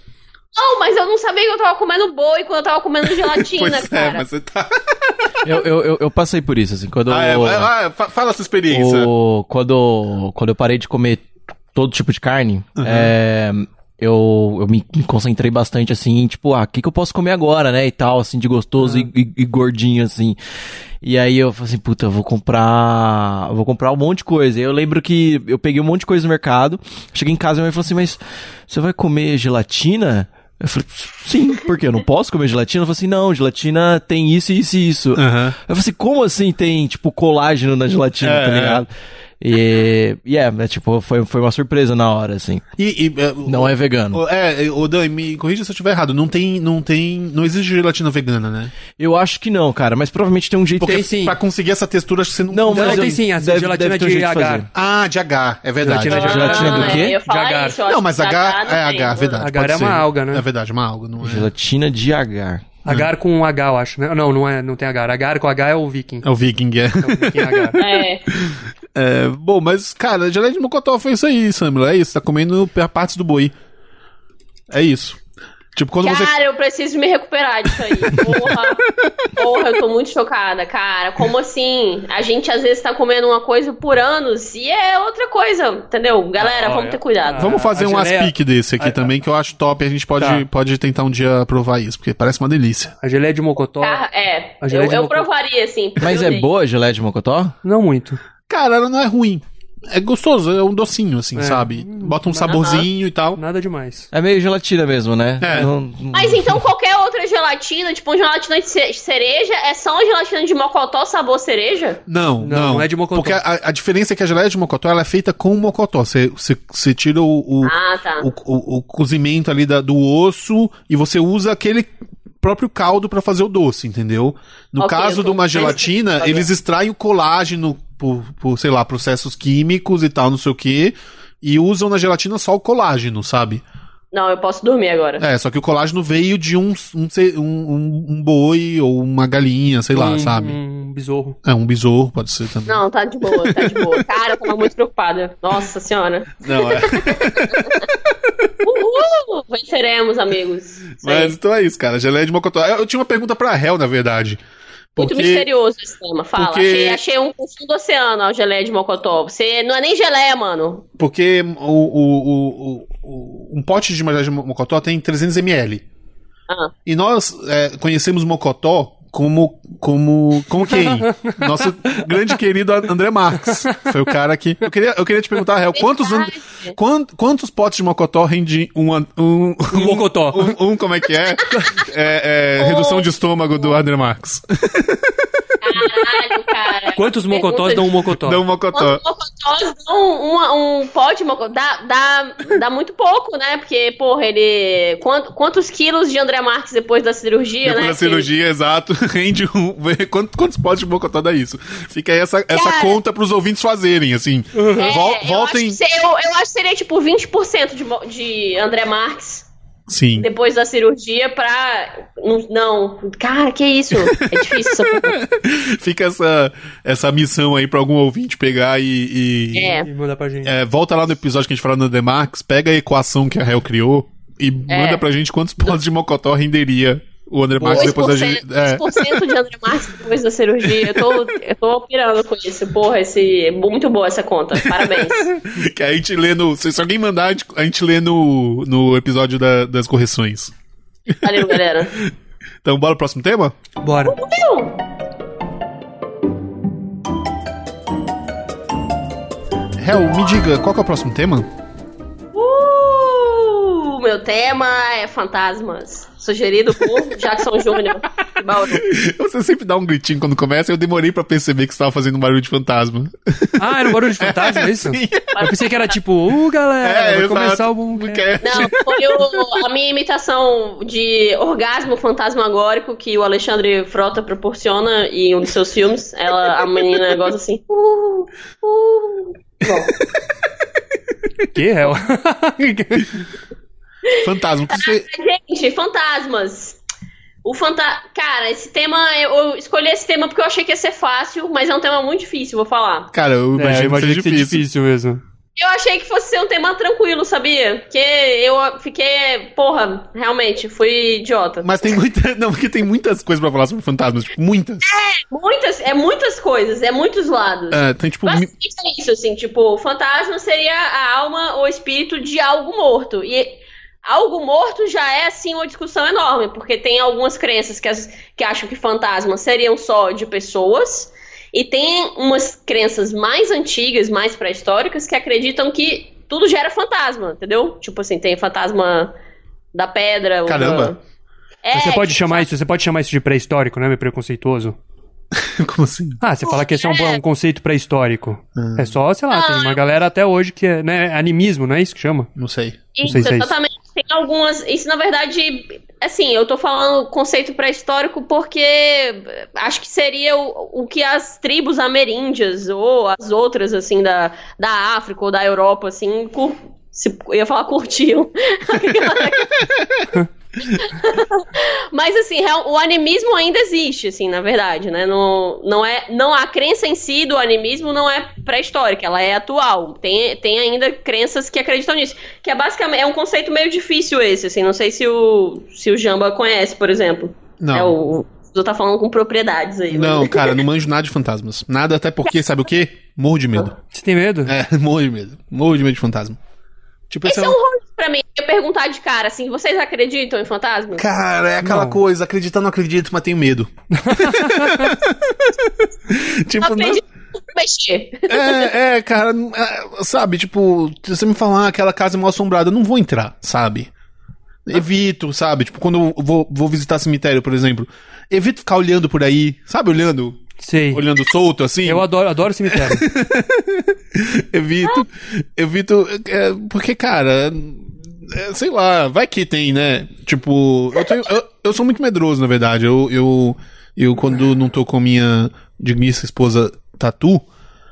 Não, mas eu não sabia que eu tava comendo boi quando eu tava comendo gelatina, pois é, cara. mas você tá. Eu, eu, eu, eu passei por isso, assim, quando Ah, é, eu, ah, fa- fala a sua experiência. o- quando, quando eu parei de comer todo tipo de carne, é, eu, eu me, me concentrei bastante, assim, tipo, ah, o que, que eu posso comer agora, né, e tal, assim, de gostoso e, e- e gordinho, assim. E aí eu falei assim, puta, eu vou comprar, eu vou comprar um monte de coisa. E Eu lembro que eu peguei um monte de coisa no mercado, cheguei em casa e minha mãe falou assim, mas você vai comer gelatina? Eu falei, sim, porque eu não posso comer gelatina? Ela falou assim, não, gelatina tem isso, isso e isso. Aham. Eu falei assim, como assim tem, tipo, colágeno na gelatina, É, tá ligado? E, e é, é, tipo, foi, foi uma surpresa na hora, assim. E, e, é, o- Não é vegano. o- É, o Dan, me corrija se eu estiver errado. Não tem, não tem, não existe gelatina vegana, né? Eu acho que não, cara, mas provavelmente tem um jeito. Porque Tem sim. pra conseguir essa textura acho que assim, você não. Não, Não, mas tem eu- sim, a deve- gelatina deve ter um de jeito de H. fazer. Ah, de H, é verdade. Gelatina de é H. verdade. gelatina do Ah, quê? eu ia falar De agar. isso, eu acho Não, mas que H não é H, tem. é verdade. Agar pode é uma ser. alga, né? É verdade, é uma alga, não é? Gelatina de H. Agar com H, eu acho, né? Não, não, é, não tem Agar. Agar com H é o viking. É o Viking, é. É o viking Agar. É. É, Bom, mas, cara, geleia de mocotó foi isso aí, Samuel. É isso, tá comendo a partes do boi. É isso. Tipo, quando você. Cara, eu preciso me recuperar disso aí. Porra. Porra, eu tô muito chocada, cara. Como assim? A gente às vezes tá comendo uma coisa por anos e é outra coisa, entendeu? Galera, Ah, vamos é. ter cuidado. Vamos fazer a um geleia- aspic desse aqui a- também, que eu acho top. A gente pode, Tá. pode tentar um dia provar isso, porque parece uma delícia. A geleia de mocotó. Cara, é. A Eu, geleia de eu mocotó. provaria, assim. porque Mas eu é dei. boa a geleia de mocotó? Não muito. Cara, ela não é ruim. É gostoso, é um docinho, assim, sabe? Bota um saborzinho e tal. Nada demais. É meio gelatina mesmo, né? É. Não- não- Mas então qualquer outra gelatina, tipo uma gelatina de ce- cereja, é só uma gelatina de mocotó sabor cereja? Não, não, Não, não é de mocotó. Porque a, a diferença é que a geleia de mocotó ela é feita com o mocotó. Você, você, você tira o, o, Ah, tá. o, o- o cozimento ali da- do osso e você usa aquele próprio caldo pra fazer o doce, entendeu? No Ok, caso eu de tô- uma gelatina, Fazer. eles extraem o colágeno por, por, sei lá, processos químicos e tal, não sei o quê, e usam na gelatina só o colágeno, sabe? Não, eu posso dormir agora. É, só que o colágeno veio de um, um, ce- um, um- um boi ou uma galinha, sei lá, um, sabe? Um besourro. É, um besouro pode ser também. Uhum. Não, tá de boa, tá de boa. Cara, eu tava muito preocupada. Nossa senhora. Não, é. Uhul! Venceremos, amigos. Isso aí. Mas então é isso, cara. Geleia de mocotó. Eu, eu tinha uma pergunta pra réu, na verdade. Muito Porque misterioso esse tema, fala. porque- Achei, achei um fundo do oceano, a geleia de mocotó. Você não é nem geleia, mano. Porque o, o- o- o- um pote de margarina de mocotó tem 300 ml. Ah. E nós é, conhecemos mocotó como, como, como quem? Nosso grande querido André Marques. Foi o cara que... Eu queria, eu queria te perguntar, Réu, quantos, and- Verdade. quant- quantos potes de mocotó rende um... an- um, Um mocotó. um- um, como é que é? É, é, redução de estômago do André Marques. Caralho, cara. Quantos mocotós dão um mocotó? Dá um mocotó. Quantos mocotós dão uma- um, pote de mocotó? Dá, dá, dá muito pouco, né? Porque, porra, ele. Quant- quantos quilos de André Marques depois da cirurgia, Depois né? da Que- cirurgia, exato, rende um. vê Quantos, quantos potes de mocotó dá isso? Fica aí essa, essa Cara. conta pros ouvintes fazerem, assim. É, Vol- eu voltem. acho que se- Eu, eu acho que seria tipo 20% de, mo- de André Marques. Sim. depois da cirurgia pra. Não, não. cara, que isso? É difícil. essa pergunta. Fica essa, essa missão aí pra algum ouvinte pegar e. e- É. E manda pra gente. é, volta lá no episódio que a gente falou no Demarx, pega a equação que a Hel criou e É. manda pra gente quantos potes de mocotó renderia o André Marques depois da gente. 2%, É. 2% de André Marques depois da cirurgia. Eu tô, eu tô pirando com isso. Porra, esse, muito boa essa conta. Parabéns. É, Que a gente lê no. Se, se alguém mandar, a gente, a gente lê no, no episódio da- das correções. Valeu, galera. Então, bora pro próximo tema? Bora. Meu, Hel, me diga, qual que é o próximo tema? uh, meu tema é fantasmas. Sugerido por Jackson Júnior. de Bauru. Você sempre dá um gritinho quando começa, eu demorei pra perceber que você tava fazendo um barulho de fantasma. Ah, era um barulho de fantasma, é isso? Eu pensei que era tipo, uh, galera, vai É, exato. começar o bom. Não quer. Não, foi o- a minha imitação de orgasmo fantasmagórico que o Alexandre Frota proporciona em um de seus filmes. Ela, a menina gosta assim. Uh, uh. Bom, Que réu? Fantasma, o que você... gente, fantasmas. O fanta... Cara, esse tema, eu eu escolhi esse tema porque eu achei que ia ser fácil, mas é um tema muito difícil, vou falar. Cara, eu imagino, É, eu que seja imagino que seja difícil. difícil mesmo. Eu achei que fosse ser um tema tranquilo, sabia? Porque eu fiquei, porra, realmente, fui idiota. Mas tem muita... Não, porque tem muitas coisas pra falar sobre fantasmas, tipo, muitas. Muitas, é muitas coisas, é muitos lados. É, tem tipo... mi- Basicamente é isso, assim, tipo, o fantasma seria a alma ou espírito de algo morto. E algo morto já é, assim, uma discussão enorme, porque tem algumas crenças que, as- que acham que fantasmas seriam só de pessoas, e tem umas crenças mais antigas, mais pré-históricas, que acreditam que tudo gera fantasma, entendeu? Tipo assim, tem fantasma da pedra. ou da- Caramba. É, Você pode tipo, chamar isso, você pode chamar isso de pré-histórico, né, meu preconceituoso? Como assim? Ah, você fala que esse é um, um conceito pré-histórico. Ah. É só, sei lá, tem uma galera até hoje que é né, animismo, não é isso que chama? Não sei. sei se é isso. exatamente. Tem algumas. Isso, na verdade, assim, eu tô falando conceito pré-histórico porque acho que seria o, o que as tribos ameríndias ou as outras, assim, da, da África ou da Europa, assim, cur- se- eu ia falar curtiam. Mas assim, real- o animismo ainda existe, assim, na verdade, né? Não, não é, não a crença em si do animismo não é pré-histórica, ela é atual. Tem, tem ainda crenças que acreditam nisso, que é basicamente é um conceito meio difícil esse, assim. Não sei se o se o Jamba conhece, por exemplo. Não. É o eu tá falando com propriedades aí. mas- Não, cara, não manjo nada de fantasmas. Nada, até porque, sabe o quê? Morro de medo. Você tem medo? É, morro de medo. Morro de medo de fantasma. Tipo, Esse esse é é um um- horror pra mim. Eu ia perguntar de cara, assim, vocês acreditam em fantasma? Cara, é aquela Não. coisa, acreditar não acredito, mas tenho medo. tipo, não- acredito em mexer. É, é, cara, n- é, sabe, tipo, se você me falar aquela casa é mal assombrada, eu não vou entrar, sabe? Evito, sabe? Tipo, quando eu vou, vou visitar cemitério, por exemplo, evito ficar olhando por aí, sabe? Olhando, Sei. olhando solto, assim. Eu adoro, adoro cemitério. Evito, evito, é, porque, cara, é, sei lá, vai que tem, né? Tipo, eu, tenho- eu- eu sou muito medroso, na verdade. Eu, eu, eu quando não tô com minha digníssima esposa Tatu,